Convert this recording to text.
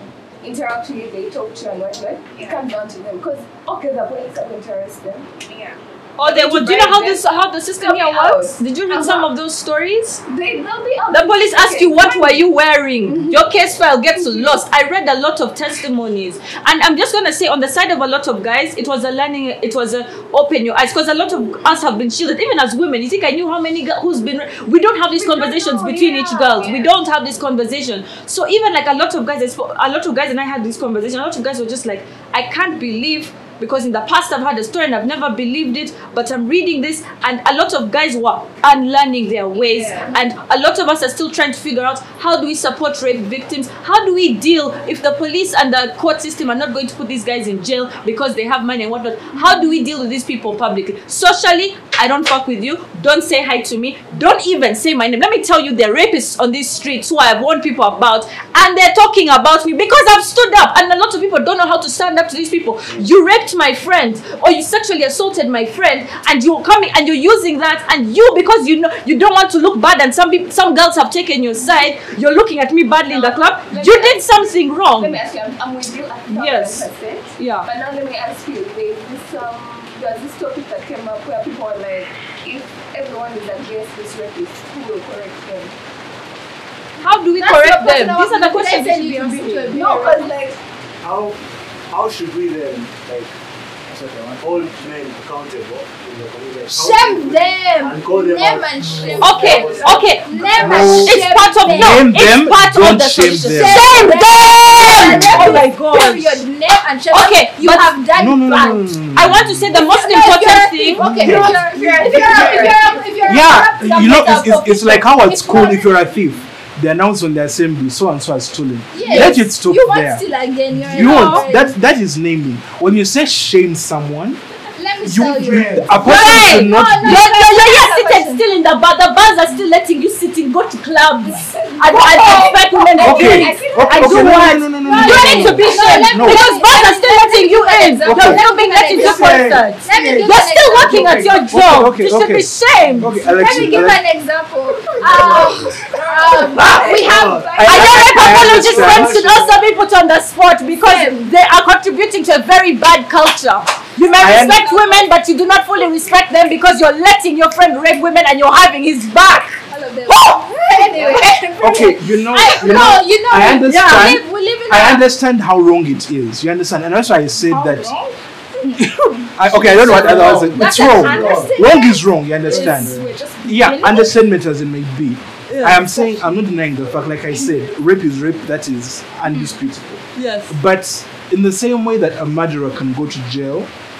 interact with, they talk to and whatnot. It comes down to them. Because, okay, the police are going to arrest them. Yeah. Oh, they would. Do you know how this how the system here works? Did you read some of those stories? They, they'll be. The police ask you what were you wearing. Mm-hmm. Your case file gets lost. I read a lot of testimonies, and I'm just gonna say on the side of a lot of guys, it was a learning. It was a open your eyes because a lot of us have been shielded. Even as women, you think I knew how many who's been. We don't have these We conversations between each yeah, girls. We don't have this conversation. So even like a lot of guys, a lot of guys and I had this conversation. A lot of guys were just like, I can't believe because in the past I've had a story and I've never believed it, but I'm reading this, and a lot of guys were unlearning their ways, Yeah. and a lot of us are still trying to figure out how do we support rape victims? How do we deal if the police and the court system are not going to put these guys in jail because they have money and whatnot? How do we deal with these people publicly? Socially, I don't fuck with you. Don't say hi to me. Don't even say my name. Let me tell you, there are rapists on these streets who I have warned people about, and they're talking about me because I've stood up, and a lot of people don't know how to stand up to these people. You raped my friend, or you sexually assaulted my friend, and you're coming and you're using that, and you because you know you don't want to look bad, and some people, some girls have taken your side. You're looking at me badly in the club. You me did something Let wrong. me ask you, I'm, I'm with you at thousand Yes. Yeah. But now let me ask you, there's this um, there's this topic that came up where people are like, if everyone is against this rapist, who will correct them? How do we That's correct your them? These are the questions They we should be to asking. be- No, because like, How how should we then like hold men accountable in the community? Shame them. And call them Name out. and shame. Okay, okay. Name No. and shame. It's part of them. no. Name it's them, part of the shame solution. them. Shame them. Oh my god. Period. Name and shame. Okay, you but- have done No, no, no, no, no, no. I want to say the most No, if you're a important thief, thing. Okay, if you're, if you're, if you're, if you're, if you're Yeah, you know, it's, it's, it's like how at It's school, if you're a thief, they announce on the assembly, so and so has stolen. Yes. Let it stop you want there. still again. You're You a want that? That is naming. When you say shame someone, Let me you tell you. a person Hey, should not no, be. You're, you're, you're here That's seated still in the bar. The bars are still letting you sit in, go to clubs. And, and expect women to Okay, drink. okay, And do okay, no, what? no, no, no, no, You no, need no. to be No, shamed let me- because let me- bars are still letting you in. example. You're Let still being let into concerts. Let me give You're still working at your job. You should be shamed. Okay, Let me give an example. Um, um, we have. I- And your I- rape I apologist understand. friends should also be put on the spot because they are contributing to a very bad culture. You may I respect women, but you do not fully respect them because you're letting your friend rape women and you're having his back. All of them. Oh! Anyway. Okay, you know, I, you no, know, you know. I we- understand. We live, we live in I a- understand how wrong it is. You understand, and that's why I said that. I, okay, I don't know what otherwise. It's That's wrong. Wrong is wrong. You understand? It's- we're just Yeah, feeling understatement as it may be. I am saying I'm not denying the fact. Like I said, rape is rape. That is undisputable. Yes. But in the same way that a murderer can go to jail